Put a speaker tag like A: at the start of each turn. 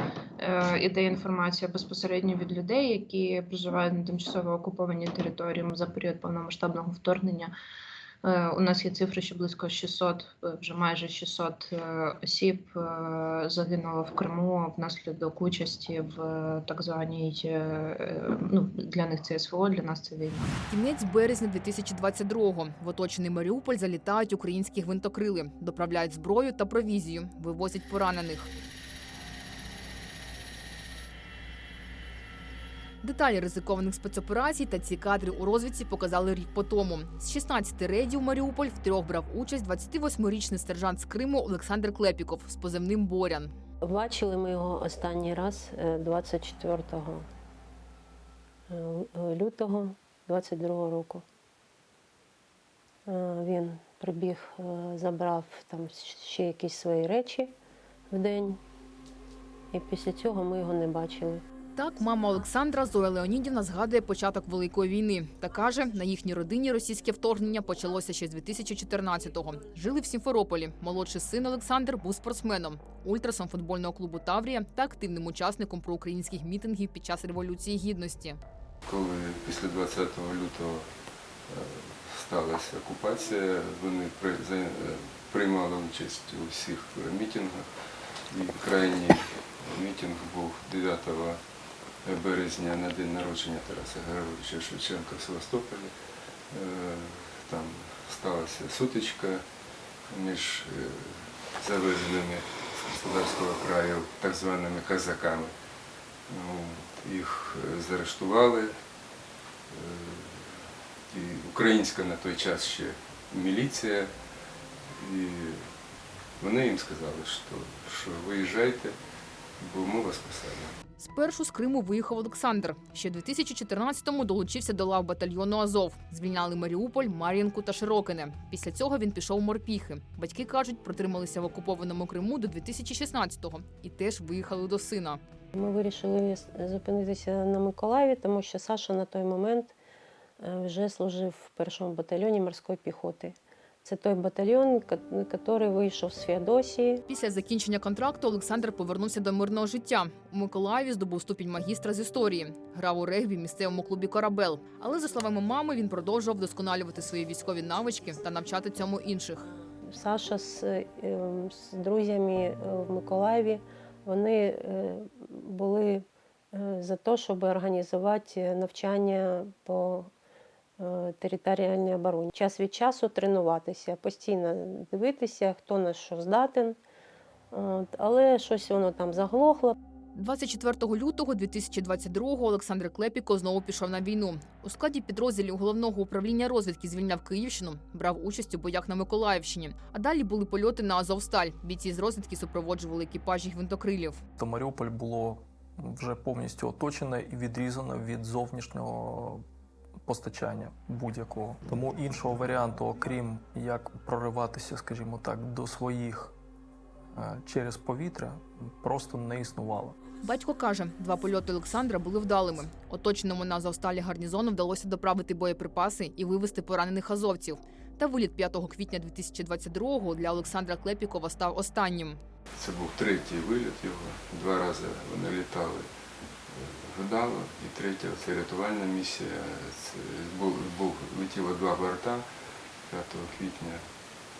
A: іде інформація безпосередньо від людей, які проживають на тимчасово окупованій території за період повномасштабного вторгнення. Е, У нас є цифри, що близько 600, е, вже майже 600 е, осіб е, загинуло в Криму внаслідок участі в е, так званій е, е, ну для них це СВО, для нас це війна.
B: Кінець березня 2022-го. В оточений Маріуполь залітають українські гвинтокрили, доправляють зброю та провізію, вивозять поранених. Деталі ризикованих спецоперацій та ці кадри у розвідці показали рік по тому. З 16 рейдів Маріуполь в трьох брав участь 28-річний сержант з Криму Олександр Клепіков з позивним Борян.
C: Бачили ми його останній раз е, 24 е, лютого 22 року. Е, Він прибіг, е, забрав там ще якісь свої речі в день, і після цього ми його не бачили.
B: Так, мама Олександра Зоя Леонідівна згадує початок Великої війни та каже, на їхній родині російське вторгнення почалося ще з 2014-го. Жили в Сімферополі. Молодший син Олександр був спортсменом, ультрасом футбольного клубу Таврія та активним учасником проукраїнських мітингів під час революції гідності.
D: Коли після 20 лютого е, сталася окупація, вони е, приймали участь у всіх мітингах. І крайній мітинг був 9 березня на день народження Тараса Григоровича Шевченка в Севастополі. Е, Там сталася сутичка між е, завезеними з Краснодарського краю так званими казаками. Їх е, заарештували. І українська на той час ще міліція. І вони їм сказали, що, що виїжджайте, бо ми вас посадимо.
B: Спершу з Криму виїхав Олександр. Ще в 2014-му долучився до лав батальйону Азов. Звільняли Маріуполь, Мар'їнку та Широкине. Після цього він пішов у морпіхи. Батьки кажуть, протрималися в окупованому Криму до 2016-го і теж виїхали до сина.
C: Ми вирішили зупинитися на Миколаєві, тому що Саша на той момент е, вже служив в першому батальйоні морської піхоти. Це той батальйон, який вийшов з Феодосії.
B: Після закінчення контракту Олександр повернувся до мирного життя. У Миколаєві здобув ступінь магістра з історії. Грав у регбі в місцевому клубі Корабел. Але за словами мами, він продовжував вдосконалювати свої військові навички та навчати цьому інших.
C: Саша з, е, з друзями е, в Миколаєві вони е, були за те, щоб організувати навчання по територіальній обороні. Час від часу тренуватися, постійно дивитися, хто на що здатен. Але щось воно там заглохло.
B: 24 лютого 2022-го Олександр Клепіко знову пішов на війну. У складі підрозділів головного управління розвідки звільняв Київщину, брав участь у боях на Миколаївщині. А далі були польоти на Азовсталь. Бійці з розвідки супроводжували екіпажі гвинтокрилів.
E: то Маріуполь було вже повністю оточене і відрізано від зовнішнього постачання будь-якого. Тому іншого варіанту, окрім як прориватися, скажімо так, до своїх е, через повітря, просто не існувало.
B: Батько каже, два польоти Олександра були вдалими. Оточеному на Азовсталі гарнізону вдалося доправити боєприпаси і вивезти поранених азовців. Та виліт 5 квітня 2022-го для Олександра Клепікова став останнім.
D: Це був третій виліт його. Два рази вони літали вдало, і третя це рятувальна місія. Це був, був, летіло два борта 5 квітня.